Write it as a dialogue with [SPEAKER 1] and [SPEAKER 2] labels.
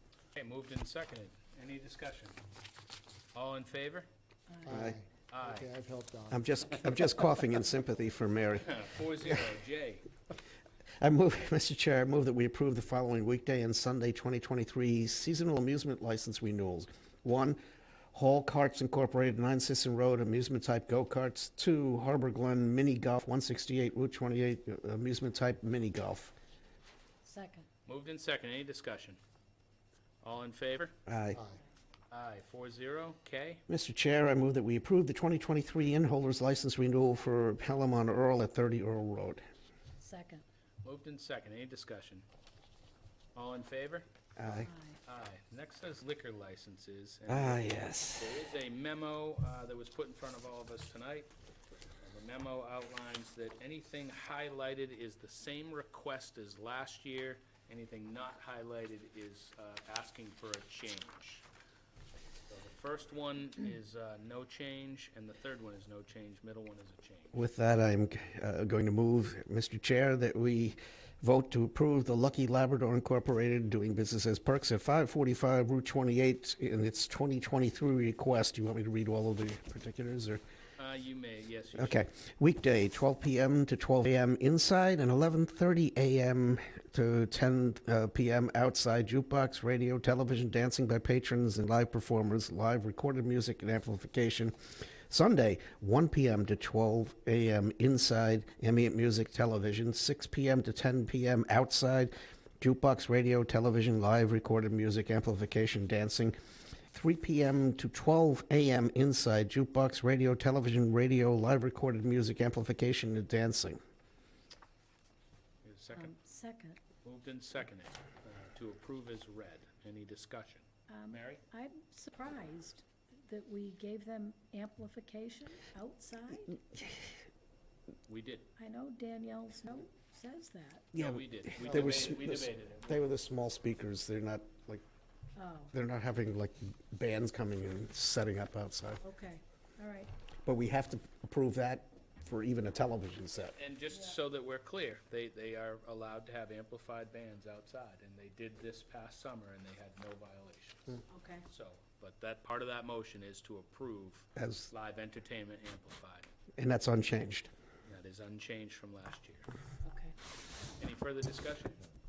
[SPEAKER 1] Okay, moved and seconded. Any discussion? All in favor?
[SPEAKER 2] Aye.
[SPEAKER 1] Aye.
[SPEAKER 3] Okay, I've helped out.
[SPEAKER 2] I'm just, I'm just coughing in sympathy for Mary.
[SPEAKER 1] Four zero. Jay,
[SPEAKER 2] I move, Mr. Chair, I move that we approve the following weekday and Sunday 2023 seasonal amusement license renewals. One, Hall Carts Incorporated, 9 Sisson Road, amusement-type go-karts. Two, Harbor Glen Mini Golf, 168 Route 28, uh, amusement-type mini golf.
[SPEAKER 4] Second.
[SPEAKER 1] moved and seconded. Any discussion? All in favor?
[SPEAKER 3] Aye.
[SPEAKER 2] Aye.
[SPEAKER 1] Aye, four zero. K,
[SPEAKER 2] Mr. Chair, I move that we approve the 2023 inn holders license renewal for Pelham on Earl at 30 Earl Road.
[SPEAKER 4] Second.
[SPEAKER 1] moved and seconded. Any discussion? All in favor?
[SPEAKER 2] Aye.
[SPEAKER 1] Aye. Next is liquor licenses. and
[SPEAKER 2] Ah, yes.
[SPEAKER 1] There is a memo uh, that was put in front of all of us tonight. The memo outlines that anything highlighted is the same request as last year. Anything not highlighted is uh, asking for a change. So the first one is uh, no change, and the third one is no change, middle one is a change.
[SPEAKER 2] With that, I'm uh, going to move, Mr. Chair, that we vote to approve the Lucky Labrador Incorporated doing business as Perks at 545 Route 28 in its 2023 request. Do you want me to read all of the particulars or?
[SPEAKER 1] Uh, You may, yes, you should.
[SPEAKER 2] Okay, weekday, 12 PM to 12 AM inside and 11:30 AM to 10 uh, PM outside. Jukebox, radio, television, dancing by patrons and live performers, live recorded music and amplification. Sunday, 1 PM to 12 AM inside, ambient music, television, 6 PM to 10 PM outside. Jukebox, radio, television, live recorded music, amplification, dancing. 3 p.m. to 12 a.m. inside jukebox, radio, television, radio, live recorded music, amplification, and dancing.
[SPEAKER 1] Is there a Second,
[SPEAKER 4] Um, Second.
[SPEAKER 1] moved and seconded uh, to approve as read. Any discussion?
[SPEAKER 4] Um,
[SPEAKER 1] Mary?
[SPEAKER 4] I'm surprised that we gave them amplification outside.
[SPEAKER 1] We did.
[SPEAKER 4] I know Danielle's note says that.
[SPEAKER 1] Yeah, we did. We
[SPEAKER 2] They were
[SPEAKER 1] debated,
[SPEAKER 2] s-
[SPEAKER 1] we
[SPEAKER 2] this-
[SPEAKER 1] debated it.
[SPEAKER 2] They were the small speakers. They're not like
[SPEAKER 4] Oh,
[SPEAKER 2] they're not having like bands coming and setting up outside.
[SPEAKER 4] okay, all right.
[SPEAKER 2] But we have to approve that for even a television set.
[SPEAKER 1] And just so that we're clear, they, they are allowed to have amplified bands outside, and they did this past summer, and they had no violations.
[SPEAKER 4] Okay.
[SPEAKER 1] So, but that, part of that motion is to approve
[SPEAKER 2] As-
[SPEAKER 1] live entertainment amplified.
[SPEAKER 2] And that's unchanged.
[SPEAKER 1] That is unchanged from last year.
[SPEAKER 4] Okay.
[SPEAKER 1] Any further discussion?